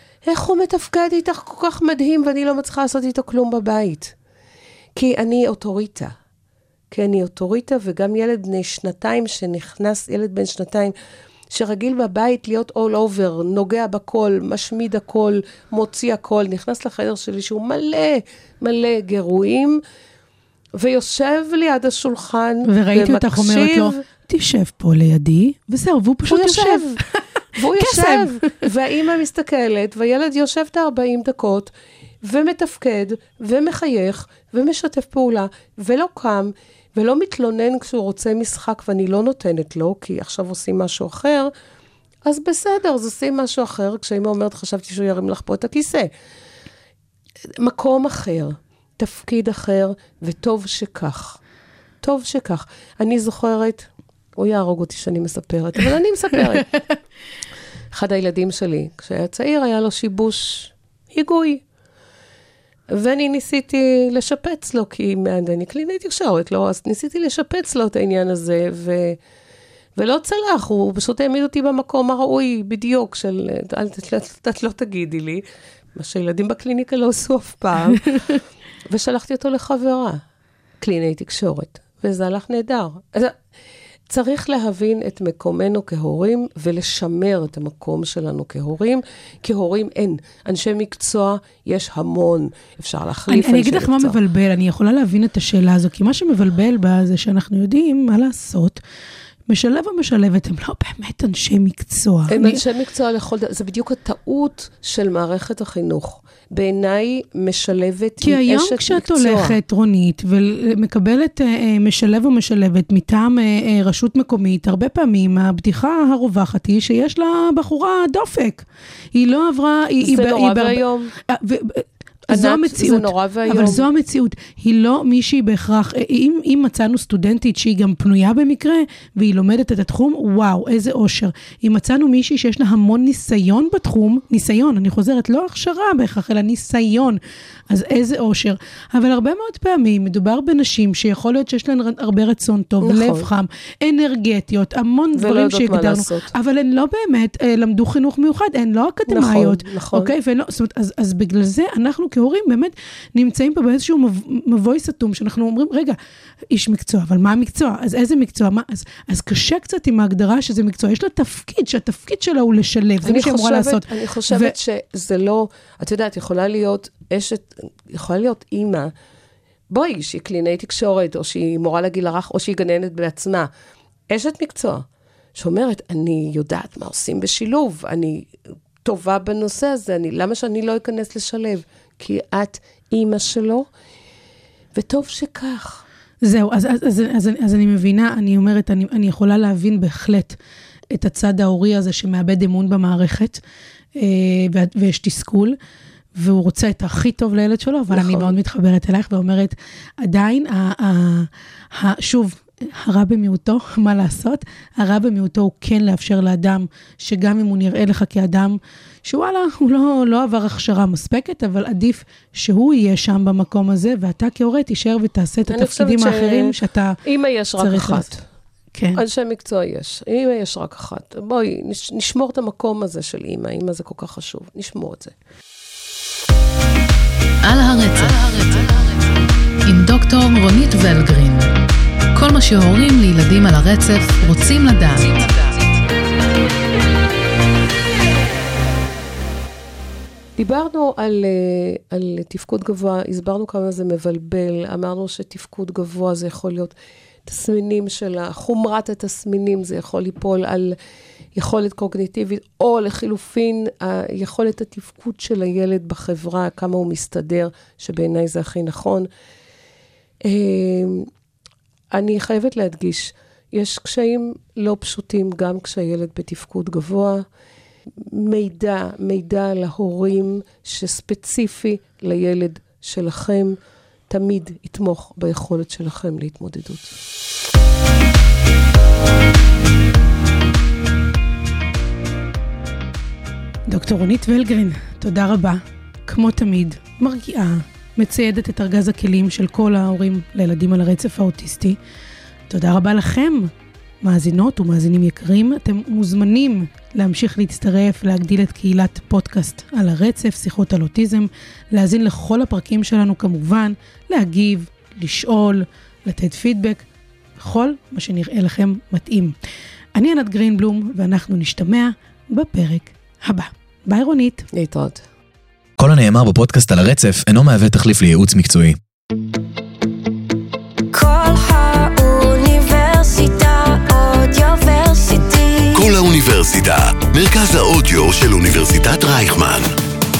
איך הוא מתפקד איתך כל כך מדהים ואני לא מצליחה לעשות איתו כלום בבית? כי אני אוטוריטה. כי אני אוטוריטה, וגם ילד בני שנתיים שנכנס, ילד בן שנתיים, שרגיל בבית להיות all over, נוגע בכל, משמיד הכל, מוציא הכל, נכנס לחדר שלי שהוא מלא מלא גירויים, ויושב ליד השולחן, וראיתי אותך אומרת לו, תשב פה לידי, וזהו, והוא פשוט הוא יושב. והוא. יושב, והאימא מסתכלת, והילד יושב את ה-40 דקות, ומתפקד, ומחייך, ומשתף פעולה, ולא קם, ולא מתלונן כשהוא רוצה משחק ואני לא נותנת לו, כי עכשיו עושים משהו אחר, אז בסדר, אז עושים משהו אחר, כשאימא אומרת, חשבתי שהוא ירים לך פה את הכיסא. מקום אחר, תפקיד אחר, וטוב שכך. טוב שכך. אני זוכרת, הוא יהרוג אותי שאני מספרת, אבל אני מספרת. אחד הילדים שלי, כשהיה צעיר, היה לו שיבוש היגוי. ואני ניסיתי לשפץ לו, כי אני קלינאי תקשורת, לא? אז ניסיתי לשפץ לו את העניין הזה, ו... ולא צלח, הוא פשוט העמיד אותי במקום הראוי בדיוק של, את לא תגידי לי, מה שילדים בקליניקה לא עשו אף פעם, ושלחתי אותו לחברה, קלינאי תקשורת, וזה הלך נהדר. צריך להבין את מקומנו כהורים ולשמר את המקום שלנו כהורים. כהורים אין. אנשי מקצוע יש המון, אפשר להחליף אני, אנשי אני מקצוע. אגיד לך מה מבלבל, אני יכולה להבין את השאלה הזו, כי מה שמבלבל בה זה שאנחנו יודעים מה לעשות. משלב או משלבת הם לא באמת אנשי מקצוע. הם אני- אנשי מקצוע לכל דבר, זה בדיוק הטעות של מערכת החינוך. בעיניי, משלבת כי היא היום אשת כשאת מקצוע. הולכת, רונית, ומקבלת אה, אה, משלב או משלבת מטעם אה, אה, רשות מקומית, הרבה פעמים הבדיחה הרווחת היא שיש לה בחורה דופק. היא לא עברה... היא, זה היא, נורא ואיום. ענת, זו זה המציאות. נורא ואיום. אבל זו המציאות. היא לא מישהי בהכרח, אה, אם, אם מצאנו סטודנטית שהיא גם פנויה במקרה, והיא לומדת את התחום, וואו, איזה אושר. אם מצאנו מישהי שיש לה המון ניסיון בתחום, ניסיון, אני חוזרת, לא הכשרה בהכרח, אלא ניסיון, אז איזה אושר. אבל הרבה מאוד פעמים מדובר בנשים שיכול להיות שיש להן הרבה רצון טוב, נכון. לב חם, אנרגטיות, המון דברים שהגדרנו. אבל הן לא באמת אה, למדו חינוך מיוחד, הן לא אקדמאיות. נכון. אוקיי? ולא, זאת אומרת, אז, אז בגלל זה אנחנו כהורים באמת נמצאים פה באיזשהו מב- מבוי סתום, שאנחנו אומרים, רגע, איש מקצוע, אבל מה המקצוע? אז איזה מקצוע? מה? אז, אז קשה קצת עם ההגדרה שזה מקצוע. יש לה תפקיד, שהתפקיד שלה הוא לשלב, זה מה שהיא אמורה לעשות. אני חושבת שזה לא, את יודעת, יכולה להיות אשת, יכולה להיות אימא, בואי, שהיא קלינאי תקשורת, או שהיא מורה לגיל הרך, או שהיא גננת בעצמה. אשת מקצוע, שאומרת, אני יודעת מה עושים בשילוב, אני טובה בנושא הזה, אני, למה שאני לא אכנס לשלב? כי את אימא שלו, וטוב שכך. זהו, אז, אז, אז, אז, אז אני מבינה, אני אומרת, אני, אני יכולה להבין בהחלט את הצד ההורי הזה שמאבד אמון במערכת, אה, ויש תסכול, והוא רוצה את הכי טוב לילד שלו, אבל נכון. אני. מאוד מתחברת אלייך ואומרת, עדיין, ה, ה, ה, שוב, הרע במיעוטו, מה לעשות? הרע במיעוטו הוא כן לאפשר לאדם, שגם אם הוא נראה לך כאדם, שוואלה, הוא לא, לא עבר הכשרה מספקת, אבל עדיף שהוא יהיה שם במקום הזה, ואתה כהורה תישאר ותעשה את התפקידים חושבת ש- האחרים שאתה אימא יש רק צריך אחת. לעשות. כן. אנשי מקצוע יש, אימא יש רק אחת. בואי, נש- נשמור את המקום הזה של אימא, אימא זה כל כך חשוב, נשמור את זה. על הרצף, עם דוקטור רונית ולגרין. כל מה שהורים לילדים על הרצף רוצים לדעת. דיברנו על, אה, על תפקוד גבוה, הסברנו כמה זה מבלבל, אמרנו שתפקוד גבוה זה יכול להיות תסמינים של חומרת התסמינים, זה יכול ליפול על יכולת קוגניטיבית, או לחילופין, יכולת התפקוד של הילד בחברה, כמה הוא מסתדר, שבעיניי זה הכי נכון. אה, אני חייבת להדגיש, יש קשיים לא פשוטים גם כשהילד בתפקוד גבוה. מידע, מידע להורים שספציפי לילד שלכם תמיד יתמוך ביכולת שלכם להתמודדות. דוקטור רונית ולגרין, תודה רבה. כמו תמיד, מרגיעה, מציידת את ארגז הכלים של כל ההורים לילדים על הרצף האוטיסטי. תודה רבה לכם, מאזינות ומאזינים יקרים. אתם מוזמנים להמשיך להצטרף, להגדיל את קהילת פודקאסט על הרצף, שיחות על אוטיזם, להאזין לכל הפרקים שלנו כמובן, להגיב, לשאול, לתת פידבק, בכל מה שנראה לכם מתאים. אני ענת גרינבלום, ואנחנו נשתמע בפרק הבא. ביי רונית. להתראות. כל הנאמר בפודקאסט על הרצף אינו מהווה תחליף לייעוץ מקצועי. כל האוניברסיטה אודיוורסיטי. כל האוניברסיטה, מרכז האודיו של אוניברסיטת רייכמן.